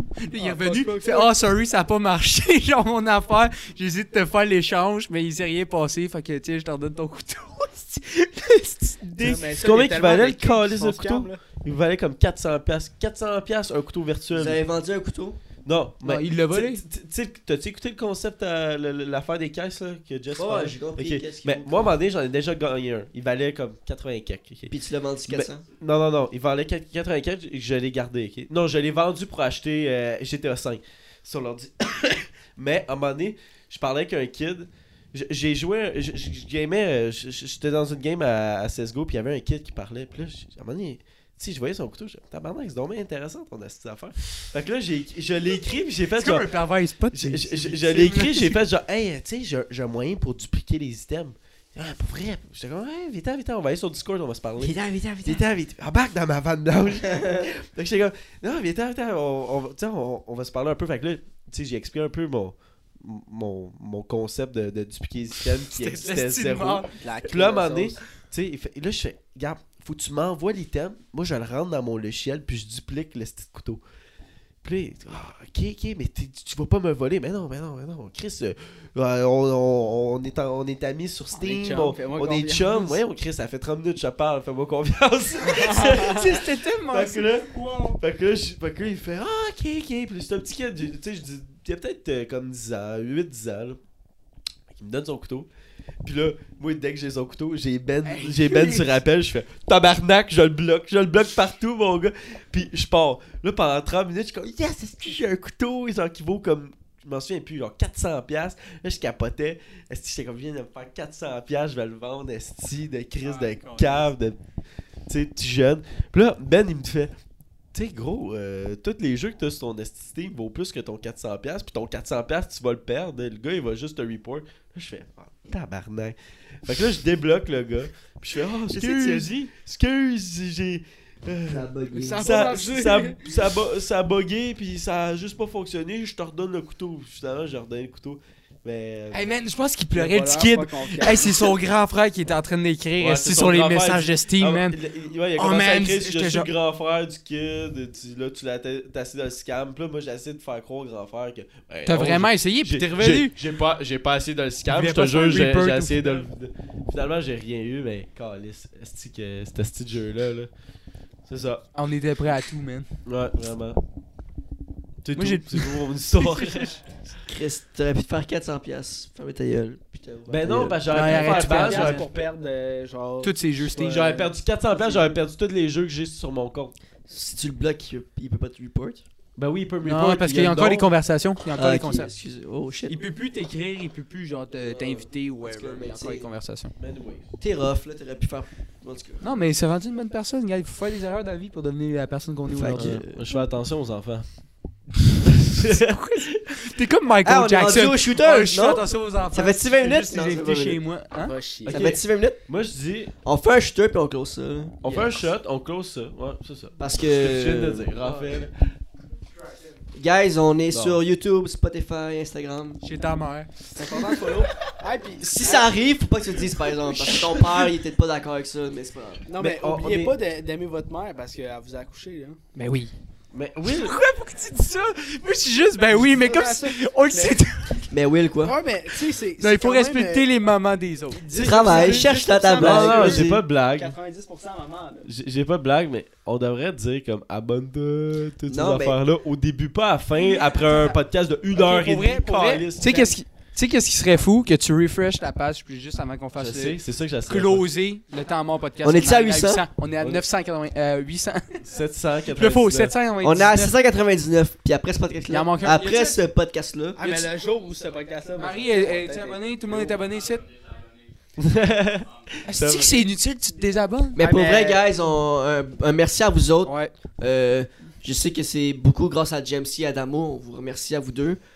il est Ah, revenu, fuck, il fuck, fait fuck. Ah, sorry, ça a pas marché, genre mon affaire. J'hésite de te faire l'échange, mais il s'est rien passé, fait que tiens, je t'en donne ton couteau. C'est une idée. Mais ça, combien il y a qu'il tellement valait de le calice qui sont de couteau? scams, là. Il valait comme 400$. piastres. 400$, piastres, un couteau virtuel. Vous avez vendu un couteau Non, mais. Non, il l'a volé. Tu- tu- tu sais, T'as-tu écouté le concept, à le- le- l'affaire des caisses là, que Jess Ouais, Ben, parlait? ouais, j'ai compris Ok. qu'est-ce qu'il Mais faut. moi, à un moment donné, j'en ai déjà gagné un. Il valait comme 80 quelques. ok. Puis tu l'as vendu 400. Non, non, non. Il valait 4- 84, je- je l'ai gardé. ok? Non, je l'ai vendu pour acheter euh, GTA 5 sur l'ordi. Mais à un moment donné, je parlais avec un kid. J- J'ai joué. je- je- je gamais, euh, je- je- J'étais dans une game à, à CSGO, puis il y avait un kid qui parlait. Puis là, j- à un moment donné, tu sais, je voyais son couteau. Je Tabarnak, c'est dommage intéressant ton astuce affaire. Fait que là, j'ai- je l'ai écrit, puis j'ai fait C'est comme genre. un pervers spot. Je, je- je- je l'ai écrit, j'ai fait genre, hey, tu sais, j'ai- j'ai un moyen pour dupliquer les items. Ah, pour vrai. J'étais comme, hey, vite, vite, on va aller sur Discord, on va se parler. Vite, vite, vite. Viens-t'en, vite. Embarque dans ma vanne blanche. fait que j'étais comme, non, viens-t'en, viens-t'en, on, on, va- tu sais, on, on va se parler un peu. Fait que là, tu sais, j'ai expliqué un peu mon, mon, mon concept de, de dupliquer les items qui existait zéro. Puis là, à un moment donné, tu sais, il fait- là, je fais, regarde, faut que tu m'envoies l'item. Moi, je le rentre dans mon logiciel, puis je duplique le petit couteau. Puis là, il dit, Ah, ok, ok, mais t'es- tu vas pas me voler. Mais non, mais non, mais non. Chris, euh, euh, on, on- on est, en- on est amis sur Steam. est chum, On, fais-moi on est confiance. chum. Voyons, Chris, ça fait 30 minutes que je te parle. Fais-moi confiance. C'était tellement. Fait que là, fait que là, je- fait que là, il fait Ah, ok, ok. Puis c'est un petit kid, tu sais, je dis, il y a peut-être euh, comme 10 ans, 8-10 ans. Là. Fait qu'il me donne son couteau. Puis là, moi, dès que j'ai son couteau, j'ai Ben, j'ai ben sur rappel. Je fais Tabarnak, je le bloque, je le bloque partout, mon gars. Puis je pars. Là, pendant 30 minutes, je suis comme Yes, est-ce que j'ai un couteau Genre qui vaut comme. Je m'en souviens plus, genre 400$. piastres. Là, je capotais. Est-ce que j'étais comme, je viens de me faire 400$, piastres, je vais le vendre, est de crise, de cave, de. Tu sais, petit jeune. Puis là, Ben, il me fait. Tu sais, gros, euh, tous les jeux que t'as sur ton STD vaut plus que ton 400$, piastres, puis ton 400$, piastres, tu vas le perdre. Le gars, il va juste te report. Là, je fais, Ah, tabarnak. Fait que là, je débloque le gars, puis je fais, oh, excuse, excuse, j'ai. euh, Ça a bugué. Ça- ça, marché. ça, ça, bo- ça a bugué, puis ça a juste pas fonctionné. Je te redonne le couteau. Finalement, j'ai redonné le couteau. Mais. euh, Hey man, je pense qu'il Le pleurait le petit voleur, kid. pas confiant. Hey, c'est son grand frère qui est en train d'écrire Ouais, esti, c'est son sur les grand frère, messages de Steam, Ah, man. il- il- ouais, il a Oh, commencé à man, écrire, je j'étais suis genre- le grand frère du kid. Tu, là, tu l'as t'as assis dans le scam. Puis là, moi, j'essaie de faire croire au grand frère que. Ben, T'as non, vraiment essayé, puis j'ai- t'es j'ai- revenu. J'ai pas, j'ai pas assez dans le scam, Il je voulait pas te jure, faire j'ai Reaper j'ai tout essayé de le. de- Finalement, j'ai rien eu, mais. Calice, esti que- c'était ce petit jeu-là. Là. C'est ça. On était prêts à tout, man. Ouais, vraiment. C'est Moi, tout. j'ai- C'est pour mon histoire. Chris, t'aurais pu te faire 400$. piastres. Ferme ta gueule. Puis t'as ouvert ben ta non, gueule. parce que Non, j'aurais pu arrête, faire tu base, fais- j'aurais J'aurais pour perdre, euh, genre. Tous ces jeux Steam. Ouais. J'aurais perdu 400 places, j'aurais perdu tous les jeux que j'ai sur mon compte. Si tu le bloques, il peut- il peut pas te report. Ben oui, il peut me Non, parce qu'il y a encore des conversations, il y a encore Ah, des ok, concepts. excusez. Oh shit. Il peut plus t'écrire, il peut plus genre te- t'inviter ou whatever. Parce que, Il y a mais encore t'sais- des conversations. T'es rough, là, t'aurais pu faire. En tout cas. Non, mais c'est rendu une bonne personne, gars. Il faut faire des erreurs dans la vie pour devenir la personne qu'on est Fait aujourd'hui. que- Je fais attention aux enfants. T'es comme Michael Ah, on est rendu Jackson. au Ah, shooter, je fais non? attention aux enfants. Ça fait-tu 20 C'est minutes? juste Non, que J'ai ça invité fait chez moi. Hein? Va chier. Ça Ok. fait-tu 20 minutes? Moi je dis, On fait un shooter puis on close ça. là. on fait un shot, on close ça. Ouais, c'est ça. Parce C'est ce que tu viens que. de dire, Raphaël. Guys, on est Bon. sur YouTube, Spotify, Instagram. Chez ta mère. C'est important de follow. Ah, puis Si ça arrive, faut pas que tu le dises par exemple. Parce que ton père, il était pas d'accord avec ça, mais c'est pas grave. Ah, Non, Mais mais, on- on oubliez est- pas de- d'aimer votre mère parce qu'elle vous a accouché. Là. Ben oui. Mais oui, Pourquoi tu dis ça? Moi, je suis juste, ben oui, mais comme si. On le sait. tout. Mais Will, quoi. Ouais, mais tu sais, c'est. euh, Non, il faut respecter les mamans des autres. les. Travaille, cherche ta Ah, table. ben, non, non, Blague. j'ai pas de blague. 90% maman. là. J'ai j'ai pas de blague, mais on devrait dire comme abonne-toi, toutes ces Non, mais- affaires-là au début, pas à la fin, après un podcast de 1 heure pour et vrai, demie. pour vrai, calice. Tu sais, qu'est-ce qui. sais, qu'est-ce qui serait fou que tu refreshes la page puis juste avant qu'on Je fasse sais, le c'est ça que j'essaie. closer le temps mort podcast. On est-tu à arrive 800? On est à On est- 980. Euh, 800. 799. Le faux, 799. On est à 799, puis après ce Il podcast-là. en manque un. Après ce podcast-là. Ah, mais le jour où ce podcast-là. Marie, es-tu abonné? Tout le monde est abonné ici? Ça Est-ce va. que c'est inutile? Tu te désabonnes? Mais Ah, pour mais- vrai, guys, on, un, un merci à vous autres. Ouais. Euh, je sais que c'est beaucoup grâce à Jamesy et Adamo. On vous remercie à vous deux.